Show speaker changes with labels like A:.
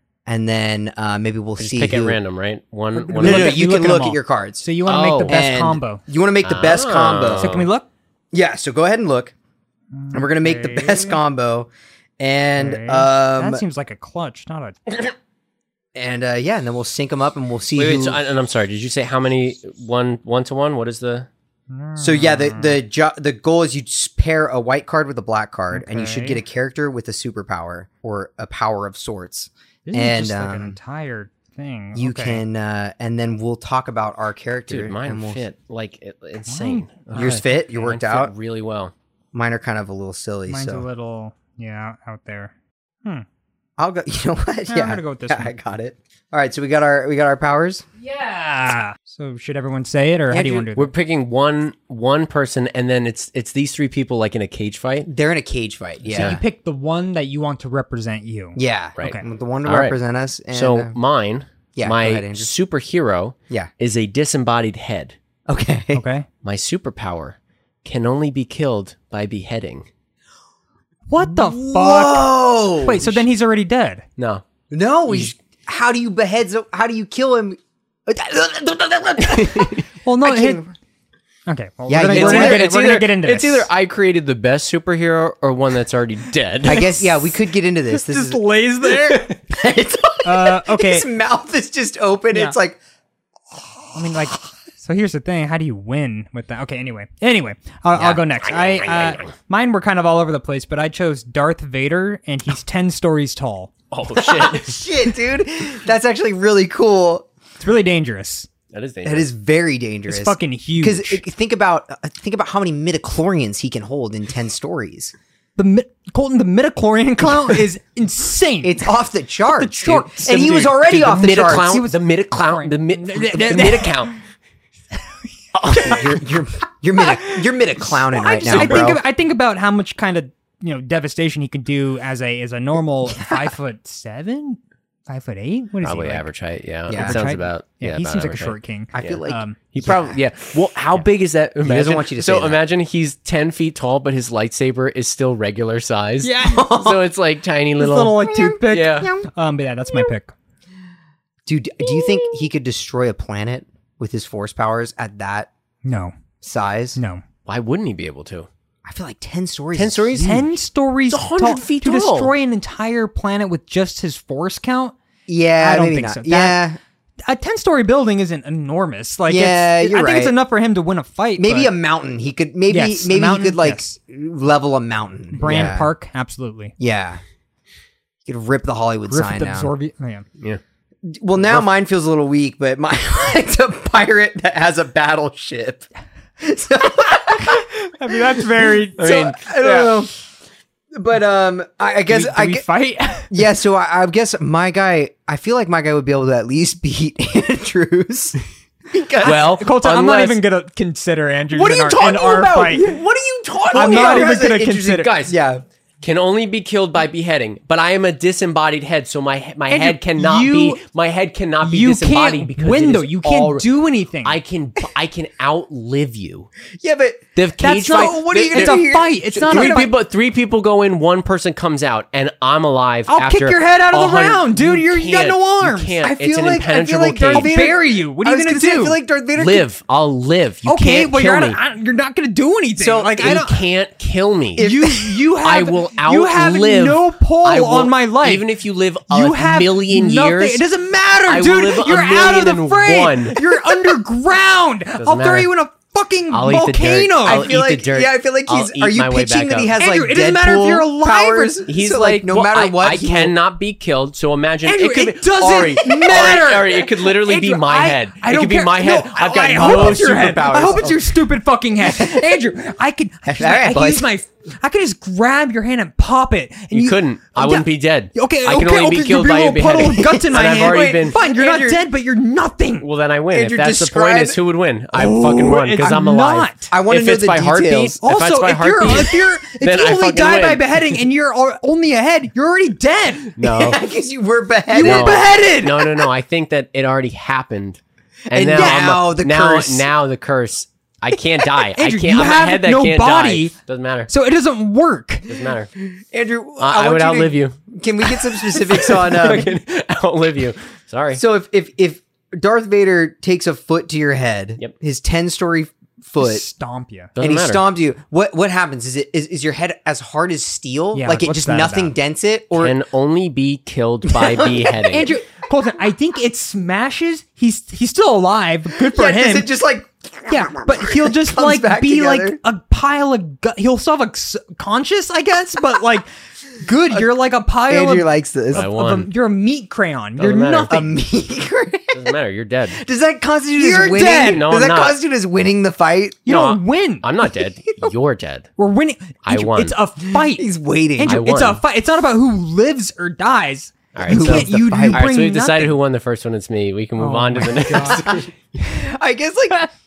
A: and then uh, maybe we'll
B: Just
A: see.
B: pick at
A: who-
B: random, right? One,
C: We
A: No,
B: one.
C: look
A: no, no,
C: at- we
A: you
C: look
A: can
C: at 'em
A: look
C: all.
A: at your cards.
C: So you want to
B: Oh.
C: make the best
A: And
C: combo.
A: You want to make the best
B: Ah.
A: combo.
C: So can we look?
A: yeah. So go ahead and look, and we're gonna make the best combo, and
C: Okay.
A: um
C: that seems like a clutch, not a.
A: and uh, yeah, and then we'll sync them up, and we'll see.
B: Wait, wait,
A: who-
B: so, and I'm sorry. Did you say how many? One, one to one. What is the?
A: So yeah, the
C: Hmm.
A: the jo- the goal is you s- pair a white card with a black card, and you should
C: Okay.
A: get a character with a superpower or a power of sorts.
C: This is
A: And,
C: just like an
A: um,
C: entire thing.
A: You
C: Okay.
A: can, uh, and then we'll talk about our character.
B: Dude, mine
A: and we'll-
B: fit like it, insane.
A: Yours
B: Okay.
A: fit. You
B: Mine
A: worked
B: fit
A: out.
B: really well.
A: Mine are kind of a little silly.
C: Mine's
A: so
C: a little yeah out there.
A: I'll go. You know what?
C: Yeah,
A: Yeah,
C: I'm gonna go with this
A: Yeah,
C: one.
A: I got it. All right, so we got our we got our powers.
C: Yeah. So should everyone say it, or how do you want to do
B: We're
C: it?
B: picking one one person, and then it's it's these three people like in a cage fight.
A: They're in a cage fight. Yeah,
C: So you pick the one that you want to represent you.
A: yeah.
B: Right.
C: Okay.
A: The one to
B: All right.
A: represent us. And,
B: so
A: uh,
B: mine,
A: yeah,
B: my
A: go ahead, Andrew.
B: superhero
A: yeah.
B: is a disembodied head.
A: Okay.
C: Okay.
B: My superpower can only be killed by beheading.
C: What the fuck?
A: Whoa!
C: Wait. So then he's already dead.
B: No,
A: no. We, how do you behead? so- How do you kill him?
C: Well, no.
A: can't
C: hit-
A: remember.
C: okay. Well,
A: Yeah,
C: we're gonna,
A: it's
C: we're gonna
A: either-
C: get, we're gonna get into
B: it's
C: this.
B: either I created the best superhero or one that's already dead.
A: I guess. Yeah, we could get into this. This is
C: lays there.
A: it's,
C: uh, okay.
A: His mouth is just open.
C: Yeah.
A: It's like
C: I mean, like, so here's the thing: how do you win with that? Okay, anyway, anyway, I'll, I'll go next. I uh, mine were kind of all over the place, but I chose Darth Vader, and he's ten stories tall.
B: oh shit,
A: shit, dude. That's actually really cool.
C: It's really dangerous.
B: that is
A: That
B: dangerous.
A: is very dangerous.
C: It's fucking huge.
A: Because think about uh, think about how many midichlorians he can hold in ten stories.
C: the mi- Colton, the midichlorian clown is insane.
A: It's off the charts, dude.
C: charts.
A: and he was already
B: Dude,
A: off the
B: mid-account-
A: charts. He was,
B: the mid clown, the mid, the
C: the-
B: mid account.
A: you're you're you're mid you're mid clowning
C: I,
A: right
C: just,
A: now,
C: I
A: bro.
C: think of, I think about how much kind of you know devastation he could do as a as a normal five foot seven, five foot eight. What is
B: Probably
C: he? like?
B: average height. Yeah,
A: Yeah.
B: it
A: Average
B: sounds
C: height?
B: about.
C: Yeah,
B: Yeah,
C: he
B: about
C: seems like a
B: average height.
C: short king.
A: I feel like
C: um,
B: He probably yeah. Well, how big is that? Imagine,
A: want you to
B: So
A: say that.
B: imagine he's ten feet tall, but his lightsaber is still regular size. Yeah. so it's like tiny
C: His
B: little.
C: little like toothpick.
B: yeah.
C: Um, but yeah, that's my pick.
A: dude. Do you think he could destroy a planet with his force powers at that
C: No,
A: size?
C: no.
B: Why wouldn't he be able to?
A: I feel like ten stories.
B: Ten
A: is
B: stories?
A: huge.
C: ten stories
B: It's 100
C: tall,
B: feet
C: to
B: tall.
C: destroy an entire planet with just his force count.
A: Yeah,
C: I don't
A: maybe
C: think
A: not.
C: so. That-
A: yeah,
C: A ten-story building isn't enormous. Like,
A: Yeah,
C: it's,
A: you're
C: I think it's
A: right.
C: enough for him to win a fight.
A: maybe a
C: but
A: mountain. He could maybe
C: Yes, a
A: maybe
C: mountain,
A: he could like
C: yes.
A: level a mountain.
C: Brand
A: yeah.
C: Park, absolutely.
A: Yeah, he could rip the Hollywood sign
C: Griffith
A: down.
C: absorbi- oh, yeah.
B: Yeah.
A: Well, now mine feels a little weak, but mine it's a pirate that has a battleship. So,
C: I mean, that's very.
B: I mean,
A: I don't know. But um, I, I guess
C: do,
A: I
C: we
A: gue-
C: fight?
A: yeah. So I, I guess my guy, I feel like my guy would be able to at least beat Andrews. because
B: well,
C: Colton, I'm not
B: unless-
C: even gonna consider Andrew.
A: what are
C: in
A: you
C: our,
A: talking
C: in our
A: about?
C: Fight.
A: What are you talking
C: I'm not
A: about?
C: even
A: That's an
C: gonna
A: interesting-
C: consider-
B: guys.
A: Yeah,
B: Can only be killed by beheading, but I am a disembodied head, so my he- my
C: Andrew,
B: head cannot
C: you-
B: be my head cannot be
C: You
B: disembodied
C: can't
B: because it
C: win
B: is
C: though. You can't
B: all-
C: do anything.
B: I can I can outlive you.
A: yeah, but
B: The cage
C: that's not.
B: fight.
A: what are
B: the-
A: you gonna
C: it's
B: the-
C: a
A: do here?
C: fight. It's not
B: Three
C: a fight.
B: people, three people go in, one person comes out, and I'm alive.
C: I'll
B: after
C: kick your head out of the
B: 100
C: round, dude. You're- you got
B: can't.
C: no arms.
B: You can't.
A: I
B: it's
A: feel
B: an
A: like- I feel
B: impenetrable
A: like Darth
B: cage.
C: I'll
A: Vader-
C: bury you. What are
A: I
C: you
A: was
C: gonna
A: say,
C: do?
A: I feel like Darth Vader. could-
B: live. I'll live. You
C: okay,
B: can't
C: well
B: kill
C: you're
B: me.
C: not, I- you're not gonna do anything.
A: So,
C: like I
B: you
C: don't.
B: can't kill me.
C: you you have
B: I will outlive.
C: you have no pull
B: I will-
C: on my life.
B: Even if you live a
C: you have
B: million
C: nothing.
B: years,
C: It doesn't matter,
B: I will
C: dude.
B: live a
C: You're out of
B: million
C: the
B: and
C: frame.
B: one.
C: You're underground. I'll throw
B: matter.
C: you in a fucking
B: I'll eat the dirt.
C: volcano.
B: I'll
A: I feel
B: eat the
A: like
B: dirt.
A: yeah, I feel like
B: I'll
A: he's.
B: eat
A: Are you
B: my way
A: pitching
B: back
A: that he
B: up.
A: has
C: Andrew,
A: like
C: it doesn't matter if you're
A: Deadpool
C: alive or-
A: powers?
B: He's
A: So,
B: like,
A: no
B: well,
A: matter
B: I,
A: what,
B: I
A: he will-
B: cannot be killed. So imagine
C: Andrew,
B: it could
C: it
B: be,
C: doesn't
B: Ari,
C: matter.
B: Ari, Ari, it could literally be
C: Andrew,
B: my
C: I-
B: head.
C: I
B: it
C: don't
B: could
C: care.
B: be my head.
C: No,
B: I've got
C: I
B: no
C: hope it's your head.
B: superpowers.
C: I hope it's your stupid fucking head, Andrew. I could, I could,
A: All right,
C: I could
A: boys.
C: use my, I could just grab your hand and pop it. And
B: You, couldn't. I wouldn't
C: Yeah.
B: be dead.
C: Okay,
B: I can
C: okay,
B: only
C: okay.
B: be killed
C: you'd
B: by
C: be a
B: you
C: little puddle of guts in my
B: And I've
C: hand.
B: already
C: Wait,
B: been-
C: Fine, you're
A: Andrew-
C: not dead, but you're nothing.
B: Well, then I win.
A: Andrew,
B: if that's the point,
A: describe-
B: is who would win? I fucking won because
C: I'm
B: I'm alive.
C: not.
A: I wanna
B: If
A: know
B: it's
A: the
B: by
A: details.
B: heartbeat. if
C: also,
B: it's by
C: if you're,
B: heartbeat,
C: if you're,
B: then
C: if you
B: I
C: only
B: fucking
C: die by
B: win.
C: beheading and you're al- only a head, you're already dead.
B: no.
A: because you were
C: You
A: beheaded.
C: were
B: No.
C: beheaded.
B: no, no, no. I think that it already happened, and,
A: And
B: now, I'm a-
A: now the
B: now,
A: curse.
B: Now the curse. I can't die.
C: Andrew,
B: I can't.
C: you
B: I'm
C: have
B: a head that
C: no
B: can't
C: body.
B: die. Doesn't matter.
C: So it doesn't work.
B: Doesn't matter.
A: Andrew,
B: I, I,
A: want
B: would
A: to-
B: outlive you.
A: Can we get some specifics on? Um,
B: I outlive you. Sorry.
A: so if if if Darth Vader takes a foot to your head,
B: Yep.
A: his ten story foot.
C: Stomp you.
B: Doesn't
A: And he
B: matter.
A: stomped you. What what happens? Is it is, is your head as hard as steel?
C: Yeah,
A: like it
C: what's
A: just
C: that
A: nothing
C: about?
A: dents it, or
B: Can only be killed by beheading.
C: Andrew Colton, I think it smashes. He's he's still alive. Good for
A: Yeah, does
C: him.
A: it just like
C: yeah, but he'll just
A: comes
C: like
A: back
C: be
A: together?
C: like a pile of. Gu- he'll still have a s- conscious, I guess, but like, good. You're like a pile
A: Andrew
C: of.
A: likes this.
B: I
C: of
B: won.
C: a- you're a meat crayon. you're
B: matter. Um,
C: nothing.
A: A meager.
B: Doesn't matter. You're dead.
A: Does that constitute
C: You're
A: as winning?
C: dead.
B: No,
A: Does
B: I'm
A: that
B: not.
A: constitute as winning the fight?
C: you
B: No,
C: don't win.
B: I'm not dead. You're dead.
C: We're winning.
B: I
C: Andrew,
B: won.
C: It's a fight.
A: He's waiting.
C: Andrew,
B: I
C: it's a
B: won.
C: fight. It's not about who lives or dies.
B: All right,
C: you
B: so-
C: can't. You, you
A: All right,
C: bring
B: All right, so we've
C: nothing.
B: decided who won the first one. It's me. We can move
C: Oh
B: on to
C: my
B: the next.
A: I guess like